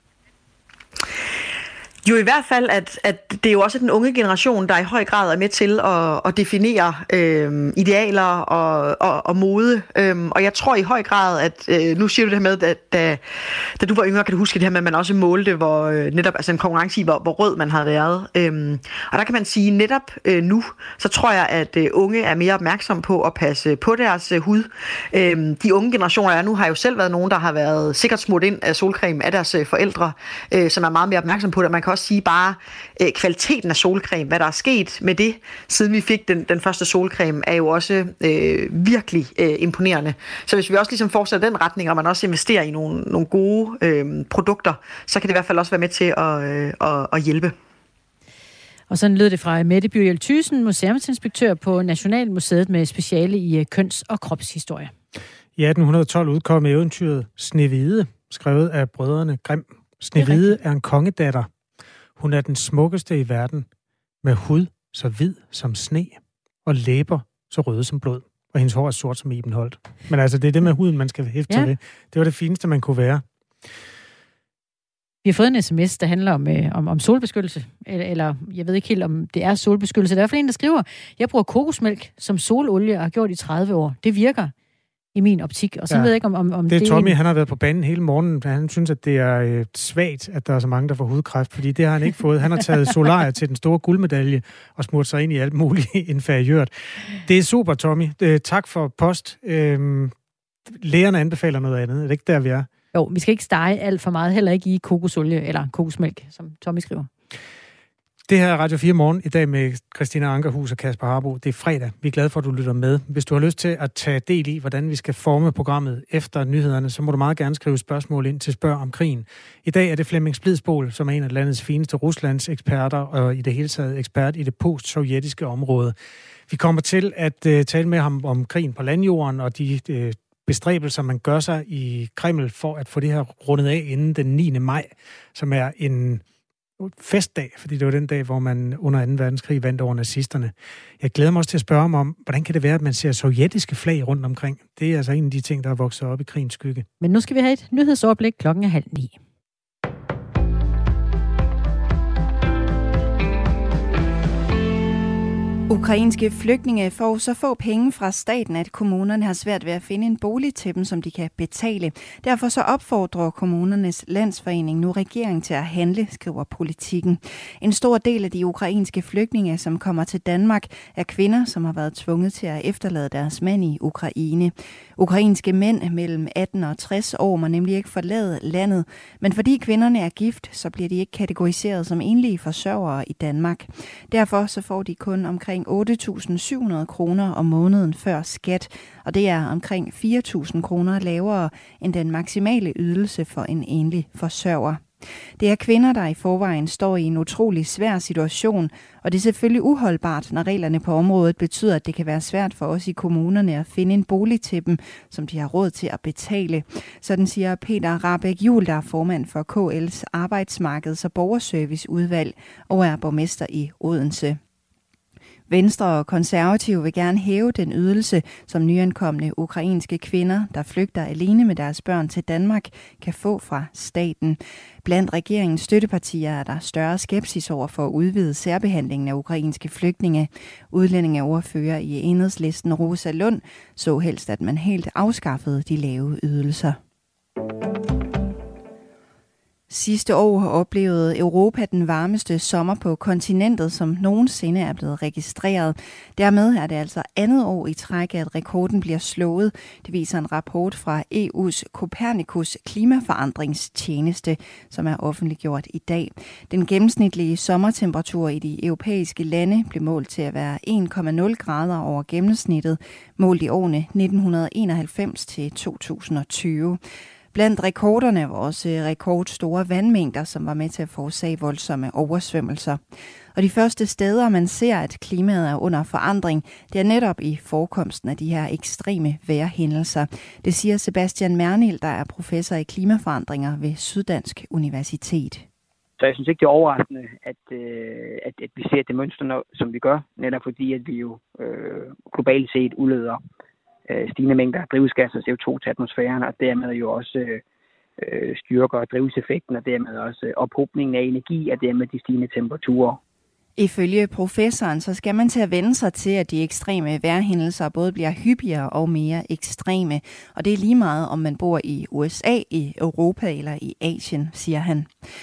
Jo, i hvert fald, at, at det er jo også den unge generation, der i høj grad er med til at, at definere øh, idealer og, og, og mode. Øhm, og jeg tror i høj grad, at øh, nu siger du det her med, at da, da du var yngre, kan du huske det her med, at man også målte, hvor øh, netop altså en konkurrence i, hvor, hvor rød man havde været. Øhm, og der kan man sige, netop øh, nu, så tror jeg, at øh, unge er mere opmærksom på at passe på deres øh, hud. Øhm, de unge generationer, jeg nu har jo selv været nogen, der har været sikkert smurt ind af solcreme af deres øh, forældre, øh, som er meget mere opmærksom på det. Man kan også sige bare øh, kvaliteten af solcreme, hvad der er sket med det, siden vi fik den, den første solcreme, er jo også øh, virkelig øh, imponerende. Så hvis vi også ligesom fortsætter den retning, og man også investerer i nogle, nogle gode øh, produkter, så kan det i hvert fald også være med til at, øh, at, at hjælpe. Og sådan lød det fra Mette Byrjel Thysen, museumsinspektør på Nationalmuseet med speciale i øh, køns- og kropshistorie. I 1812 udkom eventyret Snevide, skrevet af brødrene Grim. Snevide er en kongedatter. Hun er den smukkeste i verden, med hud så hvid som sne, og læber så røde som blod. Og hendes hår er sort som ibenholdt. Men altså, det er det med huden, man skal hæfte ja. ved. Det var det fineste, man kunne være. Vi har fået en sms, der handler om, øh, om, om solbeskyttelse. Eller, eller jeg ved ikke helt, om det er solbeskyttelse. Der er i hvert fald en, der skriver, jeg bruger kokosmælk som sololie og har gjort i 30 år. Det virker i min optik. Og så ja. Ved jeg ikke, om, om, om Det er Tommy, en- han har været på banen hele morgenen. Han synes, at det er øh, svagt, at der er så mange, der får hudkræft, fordi det har han ikke fået. Han har taget solarier til den store guldmedalje og smurt sig ind i alt muligt inferiørt. Det er super, Tommy. Øh, tak for post. Øh, lægerne anbefaler noget andet. Er det ikke der, vi er? Jo, vi skal ikke stege alt for meget, heller ikke i kokosolie eller kokosmælk, som Tommy skriver. Det her er Radio 4 Morgen i dag med Christina Ankerhus og Kasper Harbo. Det er fredag. Vi er glade for, at du lytter med. Hvis du har lyst til at tage del i, hvordan vi skal forme programmet efter nyhederne, så må du meget gerne skrive spørgsmål ind til Spørg om krigen. I dag er det Flemming Splidsbol, som er en af landets fineste Ruslands eksperter og i det hele taget ekspert i det post-sovjetiske område. Vi kommer til at uh, tale med ham om krigen på landjorden og de uh, bestræbelser, man gør sig i Kreml for at få det her rundet af inden den 9. maj, som er en festdag, fordi det var den dag, hvor man under 2. verdenskrig vandt over nazisterne. Jeg glæder mig også til at spørge om, om, hvordan kan det være, at man ser sovjetiske flag rundt omkring? Det er altså en af de ting, der er vokset op i krigens skygge. Men nu skal vi have et nyhedsoverblik klokken er halv ni. Ukrainske flygtninge får så få penge fra staten, at kommunerne har svært ved at finde en bolig til dem, som de kan betale. Derfor så opfordrer kommunernes landsforening nu regeringen til at handle, skriver politikken. En stor del af de ukrainske flygtninge, som kommer til Danmark, er kvinder, som har været tvunget til at efterlade deres mand i Ukraine. Ukrainske mænd mellem 18 og 60 år må nemlig ikke forlade landet, men fordi kvinderne er gift, så bliver de ikke kategoriseret som enlige forsørgere i Danmark. Derfor så får de kun omkring 8.700 kroner om måneden før skat, og det er omkring 4.000 kroner lavere end den maksimale ydelse for en enlig forsørger. Det er kvinder, der i forvejen står i en utrolig svær situation, og det er selvfølgelig uholdbart, når reglerne på området betyder, at det kan være svært for os i kommunerne at finde en bolig til dem, som de har råd til at betale. Sådan siger Peter Rabeck Jul, der er formand for KL's arbejdsmarkeds- og borgerserviceudvalg og er borgmester i Odense. Venstre og konservative vil gerne hæve den ydelse, som nyankomne ukrainske kvinder, der flygter alene med deres børn til Danmark, kan få fra staten. Blandt regeringens støttepartier er der større skepsis over for at udvide særbehandlingen af ukrainske flygtninge. Udlændingeordfører i enhedslisten Rosa Lund så helst, at man helt afskaffede de lave ydelser. Sidste år har oplevet Europa den varmeste sommer på kontinentet, som nogensinde er blevet registreret. Dermed er det altså andet år i træk, at rekorden bliver slået. Det viser en rapport fra EU's Copernicus klimaforandringstjeneste, som er offentliggjort i dag. Den gennemsnitlige sommertemperatur i de europæiske lande blev målt til at være 1,0 grader over gennemsnittet, målt i årene 1991 til 2020. Blandt rekorderne var også øh, rekordstore vandmængder, som var med til at forårsage voldsomme oversvømmelser. Og de første steder, man ser, at klimaet er under forandring, det er netop i forekomsten af de her ekstreme vejrhændelser. Det siger Sebastian Mernil, der er professor i klimaforandringer ved Syddansk Universitet. Så jeg synes ikke, det er overraskende, at, øh, at, at vi ser det mønster, som vi gør, netop fordi, at vi jo øh, globalt set udleder øh, stigende mængder af drivhusgasser og CO2 til atmosfæren, og dermed jo også øh, øh, styrker drivhuseffekten, og dermed også øh, ophobningen af energi, og dermed de stigende temperaturer. Ifølge professoren, så skal man til at vende sig til, at de ekstreme vejrhændelser både bliver hyppigere og mere ekstreme. Og det er lige meget, om man bor i USA, i Europa eller i Asien, siger han.